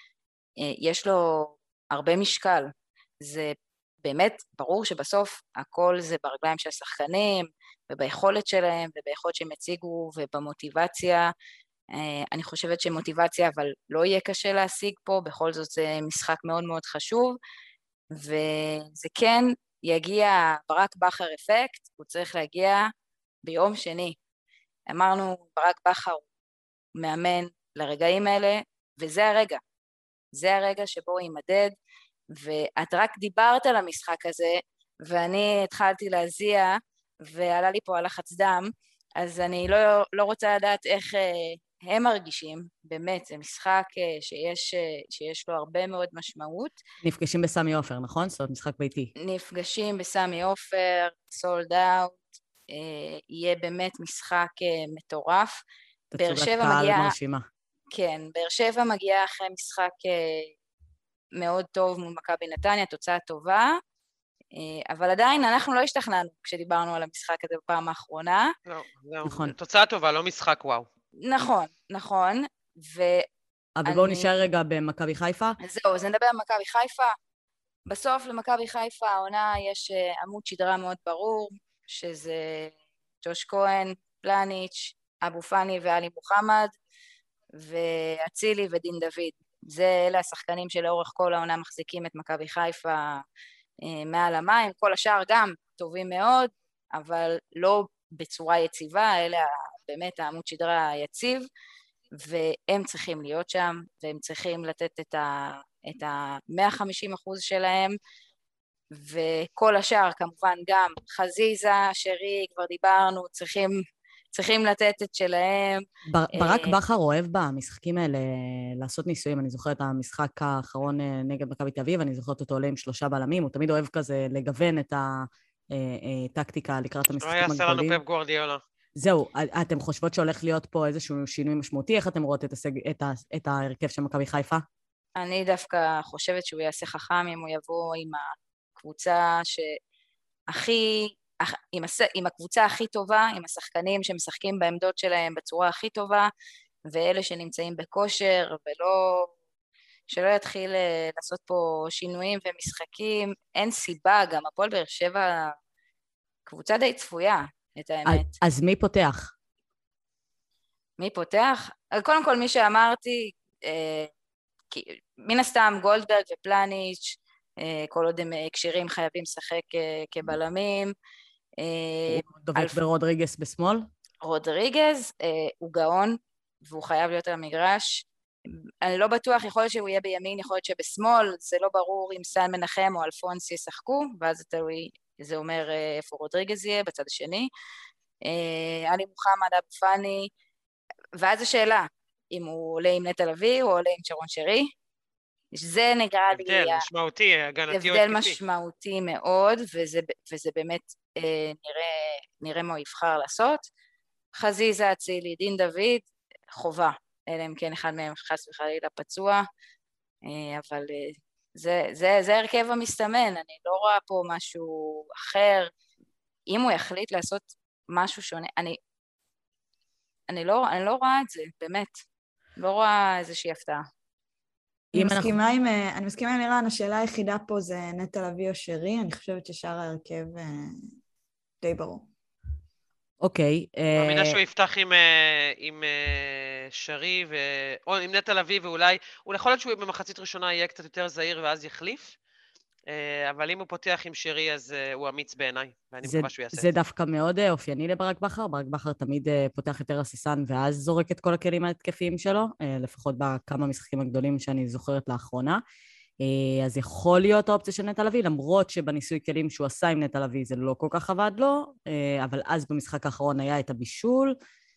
Uh, יש לו הרבה משקל. זה באמת, ברור שבסוף הכל זה ברגליים של השחקנים, וביכולת שלהם, וביכולת שהם הציגו, ובמוטיבציה. אה, אני חושבת שמוטיבציה, אבל לא יהיה קשה להשיג פה, בכל זאת זה משחק מאוד מאוד חשוב, וזה כן יגיע, ברק בכר אפקט, הוא צריך להגיע ביום שני. אמרנו, ברק בכר הוא מאמן לרגעים האלה, וזה הרגע. זה הרגע שבו הוא יימדד, ואת רק דיברת על המשחק הזה, ואני התחלתי להזיע, ועלה לי פה הלחץ דם, אז אני לא, לא רוצה לדעת איך אה, הם מרגישים, באמת, זה משחק אה, שיש, אה, שיש לו הרבה מאוד משמעות. נפגשים בסמי עופר, נכון? זאת אומרת, משחק ביתי. נפגשים בסמי עופר, סולד אאוט, אה, יהיה באמת משחק אה, מטורף. באר תצוגת שבע קהל מגיעה- מרשימה. כן, באר שבע מגיעה אחרי משחק אה, מאוד טוב מול מכבי נתניה, תוצאה טובה, אה, אבל עדיין אנחנו לא השתכנענו כשדיברנו על המשחק הזה בפעם האחרונה. לא, זהו. נכון. תוצאה טובה, לא משחק וואו. נכון, נכון, וזהו, אבל בואו נשאר רגע במכבי חיפה. אז נדבר על מכבי חיפה. בסוף למכבי חיפה העונה יש אה, עמוד שדרה מאוד ברור, שזה ג'וש כהן, פלניץ', אבו פאני ואלי מוחמד, ואצילי ודין דוד. זה, אלה השחקנים שלאורך כל העונה מחזיקים את מכבי חיפה אה, מעל המים, כל השאר גם טובים מאוד, אבל לא בצורה יציבה, אלה באמת העמוד שדרה היציב, והם צריכים להיות שם, והם צריכים לתת את ה... את ה-150 אחוז שלהם, וכל השאר כמובן גם חזיזה, שרי, כבר דיברנו, צריכים, צריכים לתת את שלהם. בר- ברק אה, בכר אוהב במשחקים האלה לעשות ניסויים. אני זוכרת את המשחק האחרון אה, נגד מכבי תל אביב, אני זוכרת אותו עולה עם שלושה בלמים, הוא תמיד אוהב כזה לגוון את הטקטיקה לקראת לא המשחקים יעשה לנו הגדולים. פפ גוורדיולה. זהו, אתם חושבות שהולך להיות פה איזשהו שינוי משמעותי? איך אתם רואות את, הסג... את, ה... את ההרכב של מכבי חיפה? אני דווקא חושבת שהוא יעשה חכם אם הוא יבוא עם הקבוצה שהכי, עם, הס... עם הקבוצה הכי טובה, עם השחקנים שמשחקים בעמדות שלהם בצורה הכי טובה, ואלה שנמצאים בכושר ולא שלא יתחיל אה, לעשות פה שינויים ומשחקים. אין סיבה, גם הפועל באר שבע קבוצה די צפויה, את האמת. אז מי פותח? מי פותח? אז קודם כל, מי שאמרתי, אה, כי, מן הסתם גולדברג ופלניץ', אה, כל עוד הם כשירים חייבים לשחק אה, כבלמים. אה, אלפ... ורודריגס בשמאל? רודריגז אה, הוא גאון, והוא חייב להיות על המגרש. אני לא בטוח, יכול להיות שהוא יהיה בימין, יכול להיות שבשמאל, זה לא ברור אם סן מנחם או אלפונס ישחקו, ואז זה תלוי, זה אומר אה, איפה רודריגז יהיה, בצד השני. אה, עלי מוחמד, אבו פאני, ואז השאלה, אם הוא עולה עם נטע לביא או עולה עם שרון שרי. זה נראה לי... הבדל משמעותי, הגנתי או התקפי. הבדל משמעותי מאוד, וזה, וזה באמת אה, נראה, נראה מה הוא יבחר לעשות. חזיזה, אצילי, דין דוד, חובה, אלא אם כן אחד מהם חס וחלילה פצוע, אה, אבל אה, זה, זה, זה הרכב המסתמן, אני לא רואה פה משהו אחר. אם הוא יחליט לעשות משהו שונה, אני, אני, לא, אני לא רואה את זה, באמת. לא רואה איזושהי הפתעה. אני מסכימה, עם, אה, אני מסכימה עם לירן, השאלה היחידה פה זה נטע לביא או שרי, אני חושבת ששאר ההרכב די ברור. אוקיי. מאמינה שהוא יפתח עם, עם שרי, ו... או עם נטע לביא, ואולי, הוא יכול להיות שהוא במחצית ראשונה יהיה קצת יותר זהיר ואז יחליף, אה, אבל אם הוא פותח עם שרי, אז אה, הוא אמיץ בעיניי, ואני מקווה שהוא יעשה את זה. זה דווקא מאוד אה, אופייני לברק בכר. ברק בכר תמיד פותח יותר הססן ואז זורק את כל הכלים ההתקפיים שלו, לפחות בכמה משחקים הגדולים שאני זוכרת לאחרונה. אז יכול להיות האופציה של נטע לביא, למרות שבניסוי כלים שהוא עשה עם נטע לביא זה לא כל כך עבד לו, אבל אז במשחק האחרון היה את הבישול.